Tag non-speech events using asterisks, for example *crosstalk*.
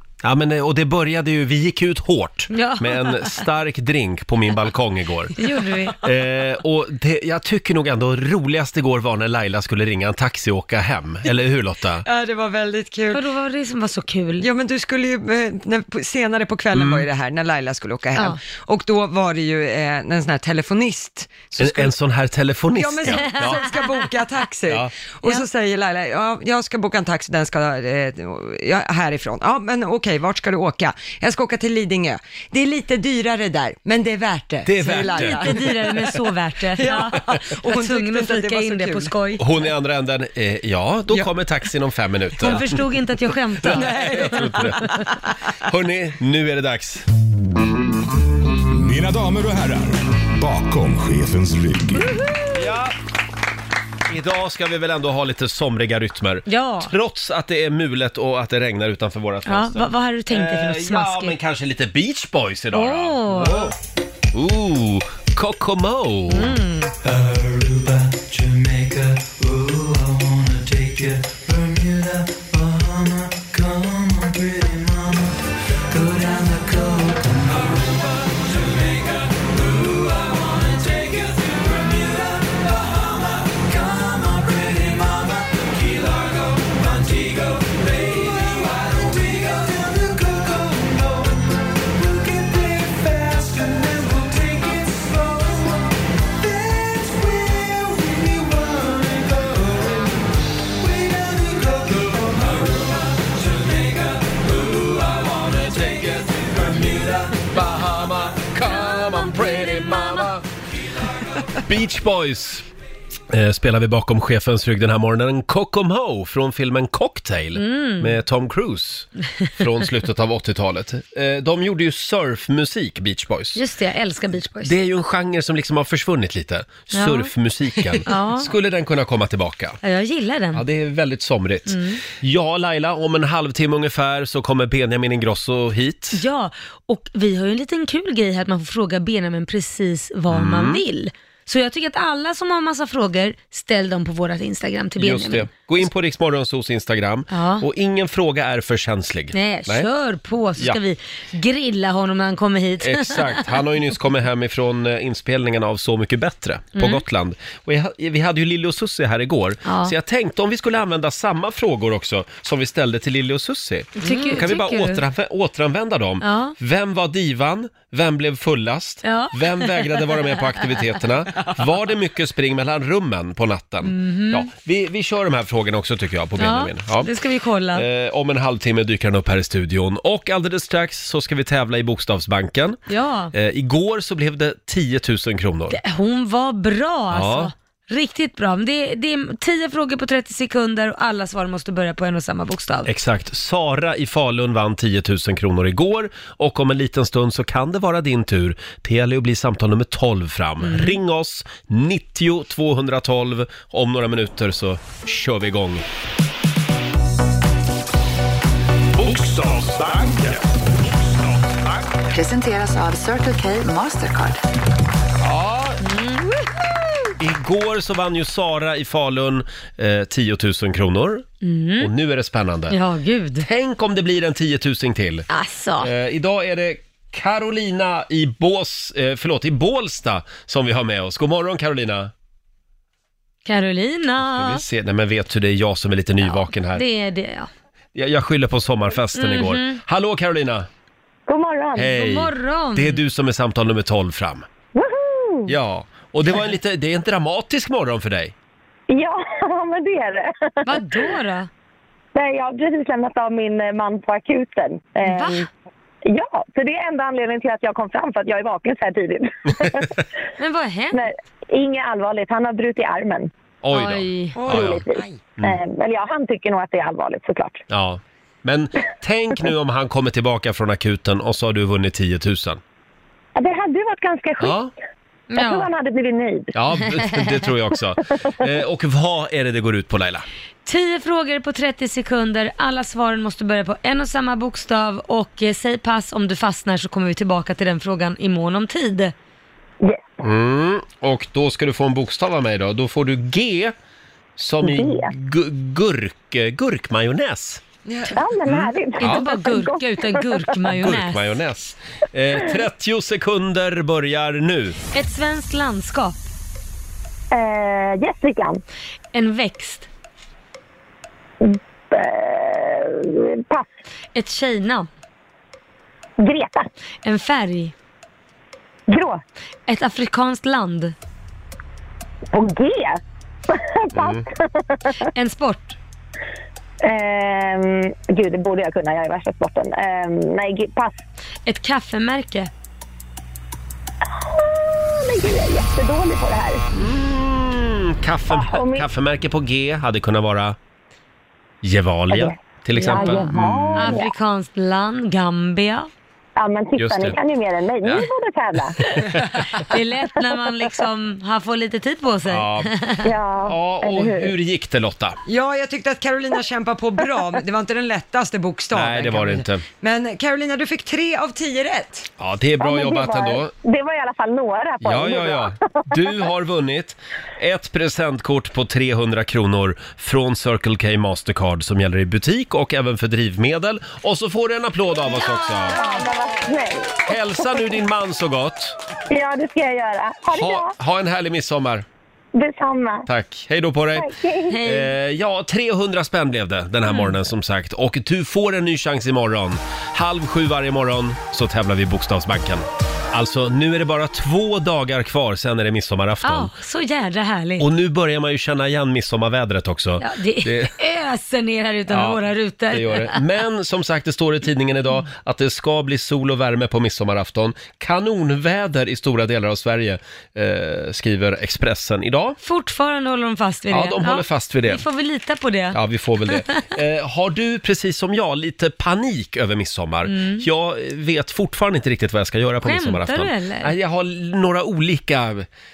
Ja, men, eh, och det började ju, vi gick ut hårt Ja. med en stark drink på min balkong *laughs* igår. Det gjorde *laughs* vi. Eh, och det, jag tycker nog ändå roligast igår var när Laila skulle ringa en taxi och åka hem. Eller hur Lotta? det. Ja, det var väldigt kul. Vadå, vad var det som var så kul? Ja, men du skulle ju, eh, när, på- senare på kvällen var ju det här, när Laila skulle åka hem. Ja. Och då var det ju eh, en sån här telefonist. som En, skulle- en sån här telefonist Ja, men som, ja. som ska boka taxi. Ja. Och så säger Laila, ja, jag ska boka en taxi, den ska eh, ja, härifrån. Ja, men okej, vart ska du åka? Jag ska åka till Lidingö. Det är lite dyrare där, men det är värt det, Det är säger värt det. Laila. Lite dyrare, men så *laughs* värt det. Ja. Och Och hon hon tvungen tyckte att inte att det flika var så in det kul. på skoj. Hon i andra änden, eh, ja, då Ja. kommer taxin om fem *laughs* Hon minuter. förstod inte att jag skämtade. Hörni, nu är det dags. Mina damer och herrar, bakom chefens rygg. Ja. Idag ska vi väl ändå ha lite somriga rytmer. Ja. Trots att det är mulet och att det regnar utanför våra Ja, fönster. vad, vad hade du tänkt dig för Eh, något ja, men smaskigt? kanske lite Beach Boys idag Åh. då. Ooh, Kokomo. Aruba, Jamaica, ooh, I wanna take you. Bermuda, Bahama, come on, pretty mama, go down the coast. Bahama, come on pretty mama. Beach Boys. Eh, spelar vi bakom chefens rygg den här morgonen. Kokomo från filmen Cocktail Mm. med Tom Cruise från slutet av 80-talet. Eh, de gjorde ju surfmusik, Beach Boys. Just det, jag älskar Beach Boys. Det är ju en genre som liksom har försvunnit lite, Ja. surfmusiken. Ja. Skulle den kunna komma tillbaka? Ja, jag gillar den. Ja, det är väldigt somrigt. Mm. Ja, Laila, om en halvtimme ungefär så kommer Benjamin Ingrosso hit. Ja, och vi har ju en liten kul grej här att man får fråga Benjamin precis vad Mm. man vill. Så jag tycker att alla som har massa frågor, ställ dem på vårt Instagram till Benjamin. Just det. Gå in på Riksmorgonsos Instagram Ja. och ingen fråga är för känslig. Nej, kör på så Ja. Eh, ska vi grilla honom när han kommer hit. Exakt, han har ju nyss kommit hem ifrån eh, inspelningen av Så mycket bättre på Gotland. Och jag, vi hade ju Lille och Susie här igår, Mm. Ja. så jag tänkte om vi skulle använda samma frågor också som vi ställde till Lille och Susie. *laughs* Tycker- kan vi bara tycker du? återanv- återanvända dem? Ja. Vem var divan? Vem blev fullast? Ja. Vem vägrade vara med på aktiviteterna? Var det mycket spring mellan rummen på natten? Ja, vi, vi kör de här frågorna också tycker jag på Mhm. ja, Benjamin. det ska vi kolla. Eh, om en halvtimme dyker han upp här i studion. Och alldeles strax så ska vi tävla i Bokstavsbanken. Ja, Eh, igår så blev det 10 000 kronor. hon var bra Ja. alltså. Riktigt bra. Men Det, det är tio frågor på 30 sekunder och alla svar måste börja på en och samma bokstav. Exakt. Sara i Falun vann 10 000 kronor igår och om en liten stund så kan det vara din tur. Det gäller att bli samtal nummer 12 fram. Mm. Ring oss, 90 212. Om några minuter så kör vi igång. Bokstavsbanken. Presenteras av Circle K Mastercard. Igår så vann ju Sara i Falun eh, 10 000 kronor och nu är det spännande. Mm. Ja, gud. Tänk om det blir en 10 000 till. Alltså. Eh, idag är det Carolina i, Bås, eh, förlåt, i Bålsta som vi har med oss. God morgon Carolina! Carolina. Vi ser, nej men vet du, det är jag som är lite nyvaken här. Det är det, ja. Jag, jag skyller på sommarfesten igår. Hallå Carolina! God morgon! Hej! God morgon. Det är du som är samtal nummer 12 fram. Woho! Ja, och det var en lite, det är en dramatisk morgon för dig. Ja, *laughs* men det är det. *laughs* Vadå då? Nej, jag har precis lämnat av min eh, man på akuten. Eh, Va? Ja, så det är enda anledningen till att jag kom fram, för att jag är vaken så här *laughs* tidigt. *laughs* Men vad har hänt? Nej, inget allvarligt. Han har brutit armen, Oj då. Ja, ja. troligtvis. Mm. Eh, eller ja, han tycker nog att det är allvarligt såklart. Ja. Men tänk nu om han kommer tillbaka från akuten och så har du vunnit 10 000. Ja, Det hade ju varit ganska sjukt. Ja, Jag tror han hade blivit nöjd. ja det tror jag också. Eh, Och vad är det det går ut på Laila? 10 frågor på 30 sekunder. Alla svaren måste börja på en och samma bokstav och eh, säg pass om du fastnar så kommer vi tillbaka till den frågan i mån om tid. Yes. Mm, och då ska du få en bokstav av mig då. Då får du G som i G. gu- gurk, eh, gurkmajonnäs. Ja, men Mm. härligt. Inte bara gurka utan gurkmajonnäs. Gurkmajonnäs. Eh, 30 sekunder börjar nu. Mm, Ett svenskt landskap. Eh, Gästrikland. En växt. Eh, pass. Ett tjejnamn. Greta. En färg. Grå. Ett afrikanskt land. På G. pass. En sport. Ehm, gud, det borde jag kunna. Jag är värsta sporten. Ehm, nej, gud, pass. Ett kaffemärke. Ah, Men gud, jag är jättedålig på det här. Mm, kaffe, Ja, och min- Kaffemärke på G hade kunnat vara Gevalia till exempel. Jajamän. Ja, Afrikanskt land. Gambia. ja, men Just titta, det. ni kan ju mer än mig. Ni Ja. borde *laughs* tävla. Det är lätt när man liksom har får lite tid på sig. Ja. Ja, ja, eller och hur gick det Lotta? Ja, jag tyckte att Carolina kämpade på bra. men Det var inte den lättaste bokstaven. Nej, det var det Carolina. inte. Men Carolina, du fick tre av tio rätt. Ja, det är Ja, bra men jobbat det var, ändå. Det var i alla fall några poäng. Ja, Det ja, var ja. bra. *laughs* Du har vunnit ett presentkort på 300 kronor från Circle K Mastercard som gäller i butik och även för drivmedel. Och så får du en applåd av oss också. Ja, men vad snällt. Hälsa nu din man så gott. Ja, det ska jag göra. Ha det Ha, bra. ha en härlig midsommar. Detsamma. Tack. Hej då på dig. Tack, hej. Mm. Eh, ja, 300 spänn blev det den här morgonen som sagt. Och du får en ny chans imorgon. Halv sju varje morgon så tävlar vi i Bokstavsbanken. Alltså, nu är det bara två dagar kvar, sen är det midsommarafton. Ja, så jädra härligt. Och nu börjar man ju känna igen midsommarvädret också. Ja, det, öser ner här utanför Ja, våra rutor. det gör det. Men som sagt, det står i tidningen idag att det ska bli sol och värme på midsommarafton. Kanonväder i stora delar av Sverige, eh, skriver Expressen idag. Fortfarande håller de fast vid Ja, det. de håller fast vid det. Vi får väl lita på det. Ja, vi får väl *laughs* det. Eh, har du, precis som jag, lite panik över midsommar? Jag vet fortfarande inte riktigt vad jag ska göra på Mm. Skämtar midsommarafton. du, eller? Nej, Jag har l- några olika...